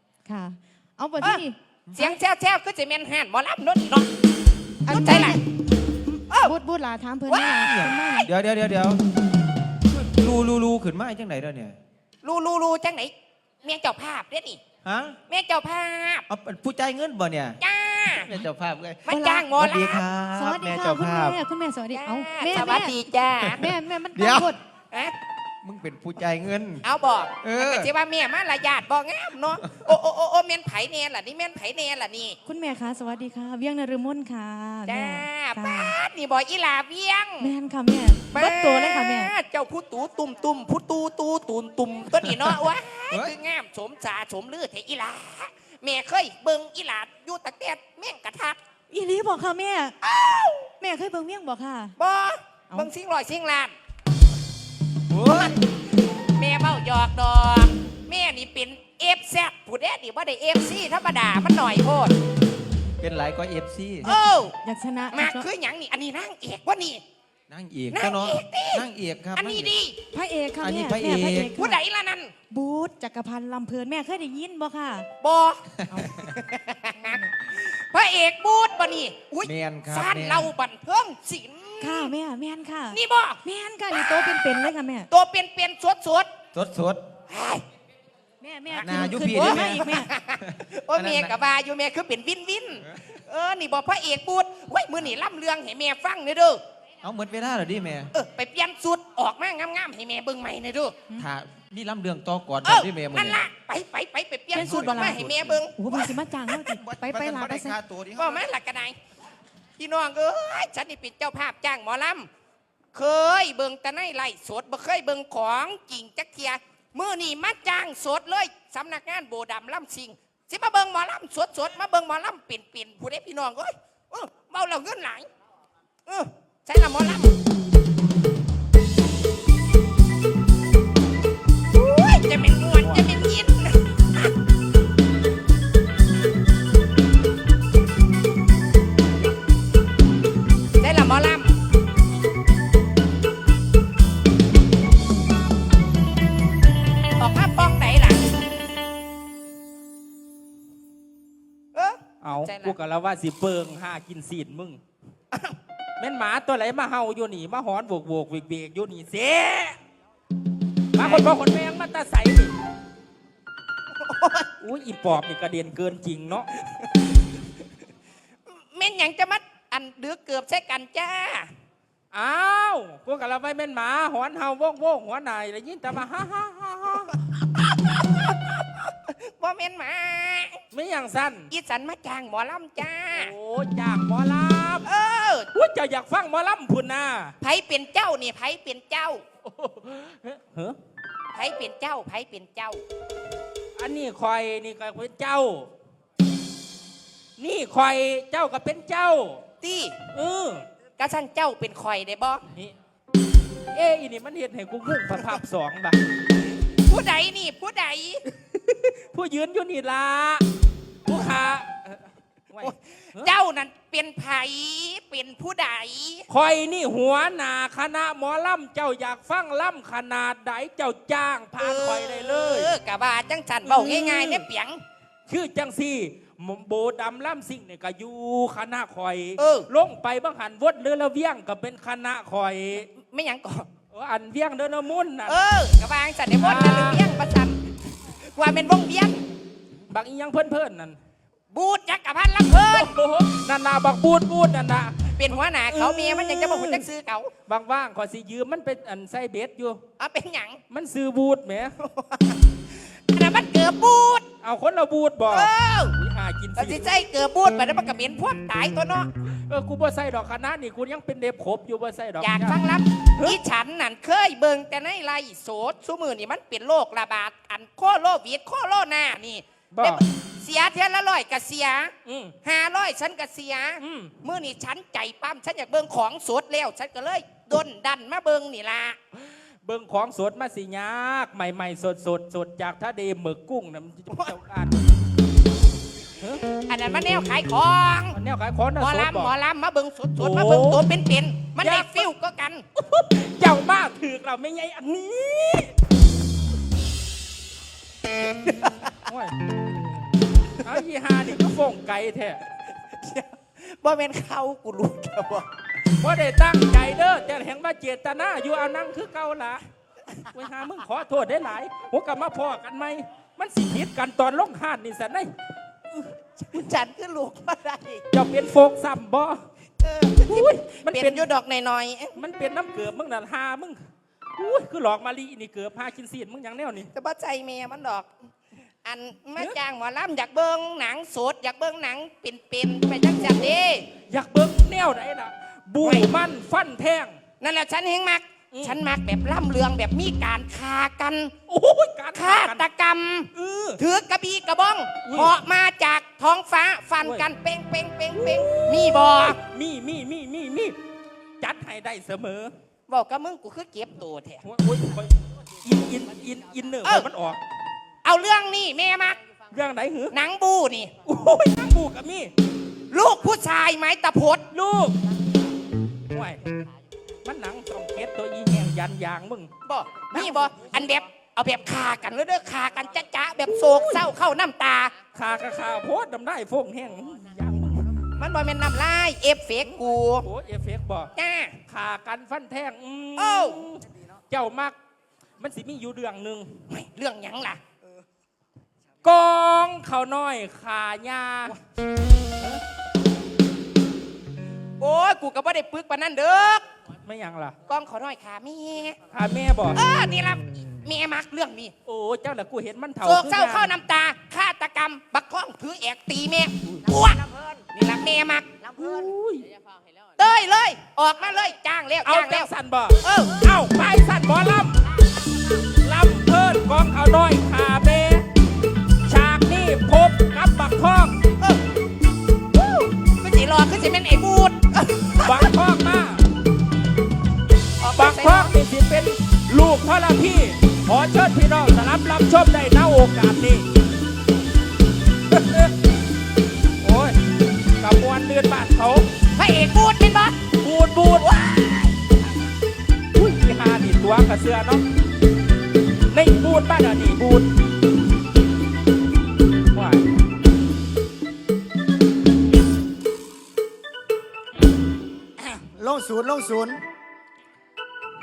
ค่ะ เอาบทที่นี่เสียงแซ่วๆก็จะเมนแฮนหมอลำโน้นนี่เนาะอันใจไหลบูดบูดหลาถามเพื่อนนี่ล่ะเพิ่นมาเดี๋ยวเดี๋ยวเดี๋ยวเดี๋ยวรูรูรูขึ้นมาจังไหนเด้อเนี่ยรู้รู้รู้จังไหนแม่เจ้าภาพเด้อนี่ฮะแม่เจ้าภาพเอาผู้ใจายเงินบ่เนี่ยจ้าแม่เจ้าภาพเลยมาจ้างหมสอวัสดีลำครัสบวัสดีแม่ค่ะเจ้าคุณภาพแม่คุณแม่สวัสดีจ้าเอาแม่สวัสดีจ้าแม่แม่มันเดี๋ยวพูดเอ๊ะ มึงเป็นผู้ใจายเงิน เอาบอกเออ แต่จะว่าแม่มาละญาติบอกงามเนาะโอ้โอ้โอ้โอ้แม่นไผแน่ล่ะนี่แม่นไผแน่ล่ะนี่คุณแม่คะสวัสดีค่ะ เวียงนฤมลค่ะจ้าแม่ป้าค่ะดนี่บอกอีหลาเวียงแม่นค่ะแม่เบิดตัวเลยค่ะแม่ เจ้าผู้ตูตุ่มตุ่มผู้ตูตูตูนตุ่มตัวนี้เนาะว้ายเฮ้ย คืองามสมสาสมลือเทอีหลาแม่เคยเบิ่งอีหลาอยู่ตะเกียบแม่งกระทักอีหลีบอกค่ะแม่แม่เคยเบิ่งเวียงบอกค่ะ บ่เอ้า เบิ่งสิ่งลอยสิ่งลานโอ้ย แม่เบ้าหยอกดอก แม่นี่เป็นเอฟแซดผู้แดดนี่บ่ได้เอฟซีธรรมดามันหน่อยโพดเป็นไรก็เอฟซีโอ้อยากชนะมากคือหยังนี่ อันนี้นางเอกวะนี่ นั่งเอกนั่งก็เนาะเอกดินั่งเอกครับอันนี้งเกดีพระเอกค่ะอันนี้แม่พระเอกแม่พระเอกผู้ค่ะใดล่ะนั่นบูธจักรพันธ์ลำเพลินแม่เคยได้ยินบ่ค่ะบ่พระเอกบูดบ่นี่อุ้ยแมนครับซ่านแม่นเราบันเทิงศิลป์ ค่ะแม่แม่นค่ะนี่บ่แม่นค่ะนี่โตเป็นๆเลยค่ะแม่ตัวเป็นเป็นสดสดสดสดๆเฮ้ยแม่แม่หน้ายุขึ้พี่ขึ้ได้นไหมมาอีกแม่โอ้ยเมียกับบาอยู่เมียคือเป็นวินวิน เออนี่บอกพระเอกพูดไว้ยมือนี่ล่ำเรืองให้เมียฟังหน่อยเด้อเอาเหมือนเวลาเหรอดิแม่เออไปเปลี่ยนสุดออกมางามๆให้เมียเบิ่งใหม่หน่อยเด้อถ้านี่ลำเดืองต่อก่อนเอแบบอที่แม่มึงนั่นล่ะไปไปไปไปเปลี่ยนเป็นสูสุตดรโบราณมาให้เมียเบิ่งโอ้โหมันสิมาจางแล้วติไปไปลาไปไปใส่ค่าตัวที่ก็เขาแม่หลักกระได พี่น้องเอ้ยฉันนี่เป็นเจ้าภาพจ้างหมอลำเคยเบิ่งแต่ในไล่สดบ่เคยเบิ่งของจริงจักเทียมื่อนี่มาจ้างสดเลยสำนักงานโบดำลำสิงสิมาเบิ่งหมอลำสดสดมาเบิ่งหมอลำเปลี่ยนเปลี่ยนผู้ใดพี่น้องเอ้ยเออเมาเราเงินไหลเออใช่ละหมอลำ กูกะแล้วว่าสิเปิงหากินสีดมึงแม่นหมาตัวไหนมาเห่าอยู่นี่มาหอนโบกโบกเบกเบกอยู่นี่เสียมาคนพ่อคนแมงมาตาใสนี่อุ้ยอีปอบนี่กระเด็นเกินจริงเนาะเม่นหยังจะมาอันเดือเกือบใช้กันจ้าอ้าวกูกะแล้วไปแม่นหมาหอนเห่าโวกโวกหัวหนายแล้วยินแต่มาฮ่าฮ่าฮ่าฮ่าว่าเม่นหมา ไม่อย่างสั้นอีสันมาจ้างหมอลำจ้า โอ้จากหมอลเออำอุ้ยเจะอยากฟังหมอลำพุ่นนะไผเป็นเจ้านี่ไผเป็นเจ้าเฮ้อไผเป็นเจ้าไผเป็นเจ้า อันนี้คอยนี่ก็เป็นเจ้า นี่คอยเจ้าก็เป็นเจ้าตี้เออกระสันเจ้าเป็นคอยได้บ่นี่เอ้อีนี่มันเห็นให้กูงุ่งประภาพสองบะผู้ใดนี่ผู้ใด ผู้ยืนอยู่นี่ละผู้ขาเอ่อไว้เจ้านั่นเป็นไผเป็นผู้ใดคอยนี่หัวหน้าคณะหมอลำเจ้าอยากฟังล่ำขนาดใดเจ้าจ้างพานคอยได้เลย ออกะว่าจังสันเบาง่ายๆเนี่ยเปียง ชื่อจังซี่หมอโบดำล่ำสิ่งเนี่ยก็อยู่คณะคอยเออ ลงไปบังหันวดเรือละเวียงก็เป็นคณะคอยไม่หยังก่อนเอออันเวียงเดินละมุนน่ะ เออกะวาจังสันในวงนั่นหรือเบี้ยงประชัน ว่าเป็นวงเบี้ยงบางอีหยังเพิ่นเพิ่นนั่นบูดจักรพันธ์ลำเพิ่นโอ้โหนั่นนาบักบูดบูดนั่นนะเป็นหัวหน้าเขาเมียมันยังจะมาหุ่นจักซื้อเขาบางว่างขอสิยืมมันเป็นอันไส้เบ็ดอยู่ เอาเป็นหยังมันซื้อบูดแหม อันนั้นมันเกือบบูด เอาคนละบูดบ่เอออุ๊ยหากินแต่สิสิใจเกือบบูดไปแล้วมันก็เหม็นพวกตายตัวเนาะ เออกูบ่ใส่ดอกคณะนี่กูยังเป็นเด็บขบอยู่บ่ใส่ดอกอยากฟังรับอีฉันนั่นเคยเบิ่งแต่ในไล่โสดซุมือนี่มันเป็นโรคระบาด อันโคโรวิดโคโรนานี่บ่ได้เสียเท่าละร้อยก็เสียอืมห้าร้อยฉันก็เสีย อืมมื่อนี่ฉันใจปั้มฉันอยากเบิ่งของสดแล้ว ฉันก็เลยดนดันมาเบิ่งนี่ล่ะ เบิ่งของสดมาสิยากใหม่ๆ สดสดสดจากทะเลหมึกกุ้งน่ะมันจะเจ้าอ่านเฮ้ยอันนั้นมันแนวขายของอันแนวขายของหน่ะมอสดลำบหมออก ลำมาเบิ่งสดโอ้ ๆมาเบิ่งตัวเป็นๆมันอยาได้กฟิลก็กันเจ้ามาถือเราไม่ไงอันนี้โอ้ยเอายี่ห้านี่ก็ฟงไก่แท้บ่แม่นเขากูรู้แค่ว่า ว่าได้ตั้งใจเด้อแต่เห็นว่าเจตนาอยู่เอานั่งคือเก่าละไว้หามึงขอโทษได้หลายหัวกลับมาพอกันไหม มันสิผิดกันตอนลงหานนี่สันไอ้ฉันคือลูกบ่ได้เจ้าเป็นโฟกซ้ำบ่เอออุ้ยมันเป็เป็นนอยู่ดอกหน่อยๆเอ๊ะมันเป็นน้ำเกือบมึงน่ะหามึงอุ้ยคือหลอกมาลีนี่เกือบพากินซีนมึงอย่างแนวนี่แต่บ่ใจแม่มันดอก อันมาจ้างหมอลำอยากเบิ่งหนังสดอยากเบิ่งหนังเป็นๆไปจังจังเด้อยากเบิ่งแนวไหนล่ะ บูมันฟันแทงนั่นแหละฉันเฮงมักอืมฉันมักแบบล่ำเรืองแบบมีการคากันโอ้ยการฆากันตกรรมเออถือกระบี่กระบองอุ้ยเหาะมาจากท้องฟ้าฟันโอ้ยกันเป้งเป้งเป้งเป้งมีบอมีมีมีมีมีจัดให้ได้เสมอบอกกับมึงกูคือเก็บตัวแท้โอ้ยโอ้ยโอ้ยอินอินอินอินเนอร์เออมันออก เอาเรื่องนี้แม่มัก เรื่องไหนหือหนังบูนี่โอ้ยนั่งบูกับมีลูกผู้ชายไม้ตะพดลูก ยันยางมึงบอกนี่บออันแบบเอาแบบคากันเลยเด้อคากันจ๊ะจ๊ะแบบโศกเศร้าเข้าน้ำตาคากะคาโพดดำได้โฟงแห้งยางมึงมันบอเป็นน้ำลายเอฟเฟกต์กูโอ้เอฟเฟกต์บอกจ้าขากันฟันแทงอืมเอ้าเจ้ามัก มันสิมีอยู่เรื่องหนึ่งไม่เรื่องหยังล่ะกองเขาน้อยขายาโอ้ยกูก็บ่ได้ปึกปานนั้นเด้อ ไม่ยังล่ะกองขอน้อยขาแม่ขาแม่บอกเออนี่ละแม่มักเรื่องนี้โอ้เจ้าละกูเห็นมันเถ่าโศกเศร้าคือเข้าน้ำตาฆาตกรรม บักข้องถือแอกตีแม่ปวดนี่ละแม่มักอุ้ยเต้ยเลย ออกมาเลยจ้างแล้วเอาจ้างจัแล้งวสันบอกเออ เอาไปสันบอลำลำเพิ่นกองเขาน้อยขาเบฉากนี้พบกับบักทอง เออวู้ก็สิรอคือสิเป็นไอ้บูด บักทอง มาออกมาบักใส่ทองนี่สิเป็นลูกพ่อละพี่ ขอเชิญพี่น้องสลับรับชมได้ณโอกาสนี้ โอ้ยกับมวนเดือนบาทเขาพระเอกบูดเป็นบอสบูดบูดอุ้ยพี่ฮานี่ตัวกับเสื้อเนาะในบูดบ้านอะนี่บูดว้ายลงศูนย์ลงศูนย์โอ้ย